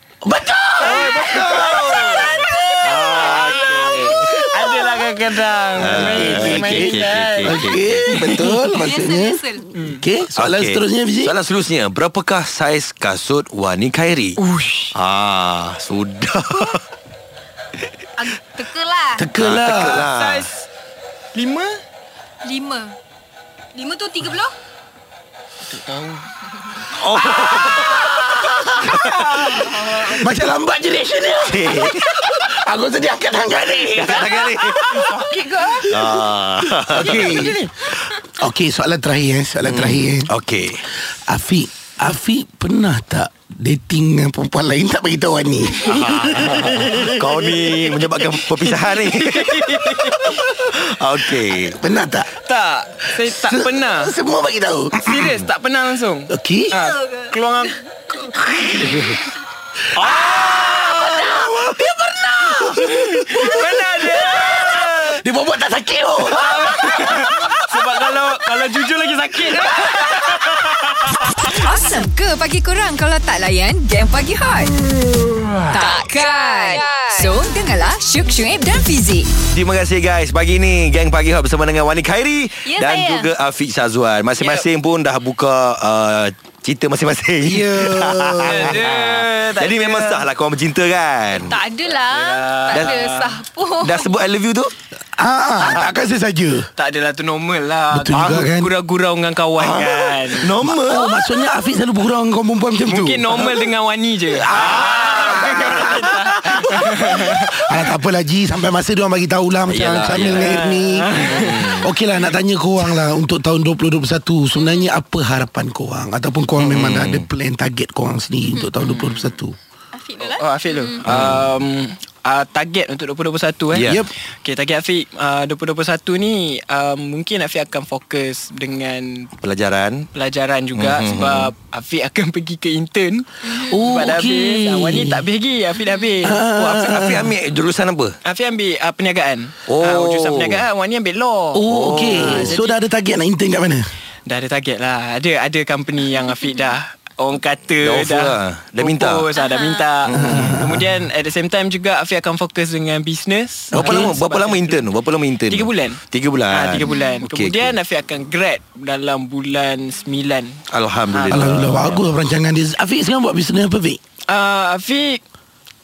Betul! Oh, betul! Adalah kadang-kadang. Ah, okey, Main-main okey, okey, kan. okey. Okey betul maksudnya Biasa-biasa. Okey soalan Okey. seterusnya Fik Soalan seterusnya, berapakah saiz kasut Wani Khairi? Ush. Ah, sudah. Teka lah. Ah, Tekalah Tekelah. Saiz lima? Lima. Lima tu tiga puluh? Macam lambat generation dia Aku sedih akan hangat ni Angkat tangan ni. Okey ke? Ah. Okey Okey soalan terakhir eh Soalan terakhir eh Okey. Afiq Afiq pernah tak Dating dengan perempuan lain Tak beritahu Ani Kau ni menyebabkan perpisahan ni. Okey. Pernah tak Tak. Saya tak Se- pernah. Semua bagi tahu Serius, tak pernah langsung. Okey Ha, keluar dengan Ah! Dia pernah. Pernah dia. Dia buat tak sakit oh. Sebab kalau kalau jujur lagi sakit. eh. Awesome ke pagi kurang kalau tak layan game pagi hot? Takkan. So, dengarlah Syuk Syuib dan Fizik. Terima kasih guys Pagi ni Gang Pagi Hot bersama dengan Wani Khairi Ya, Dan saya. juga Afiq Syazwan Masing-masing pun dah buka uh, Cerita masing-masing Ya Ada, tak Jadi ada. Eh, memang sah lah Korang bercinta kan Tak adalah. Tak lah. Dah- ada sah pun. Dah sebut I love you tu Ah, Takkan saya saja tak adalah tu normal lah. Betul juga Aku kan? Ah. Gurau-gurau dengan kawan kan. Normal oh, Maksudnya Afiq selalu bergurau Dengan perempuan macam tu Mungkin normal dengan Wani je. Ah. Alah, tak apalah Ji Sampai masa dia orang bagi tahulah Macam Yalah, yalah, Syamil dengan Irni Okey lah nak tanya korang lah Untuk tahun 2021 Sebenarnya apa harapan korang Ataupun korang hmm. memang dah ada plan Target korang sendiri Untuk tahun 2021 Afiq dah lah. Oh Afiq dulu um, uh, Target untuk 2021 eh Yeah. Yep. Okay target Afiq uh, 2021 ni um, Mungkin Afiq akan fokus Dengan Pelajaran pelajaran Mhm, juga mm-hmm. sebab Afiq akan pergi ke intern. Oh, sebab dah okey. habis. Awan ni tak habis lagi. Afiq dah habis. Oh, Afiq, Afiq ambil jurusan apa? Afiq ambil uh, perniagaan. Oh. Uh, jurusan perniagaan. Awan ni ambil law. Oh, oh okay So dah ada target nak intern kat mana Dah ada target lah Ada ada company yang Afiq dah Orang kata Dah offer lah. Dah minta. propose lah, Dah minta Kemudian at the same time juga Afiq akan fokus dengan bisnes Berapa lama berapa sebab- lama intern tu? Berapa lama intern? tu? Tiga bulan Tiga bulan. ha, Tiga bulan Okey, okay, Kemudian okay. Afiq akan grad Dalam bulan sembilan okey. Alhamdulillah. Alhamdulillah bagus lah perancangan dia Afiq sekarang buat bisnes apa Fik? uh, Afiq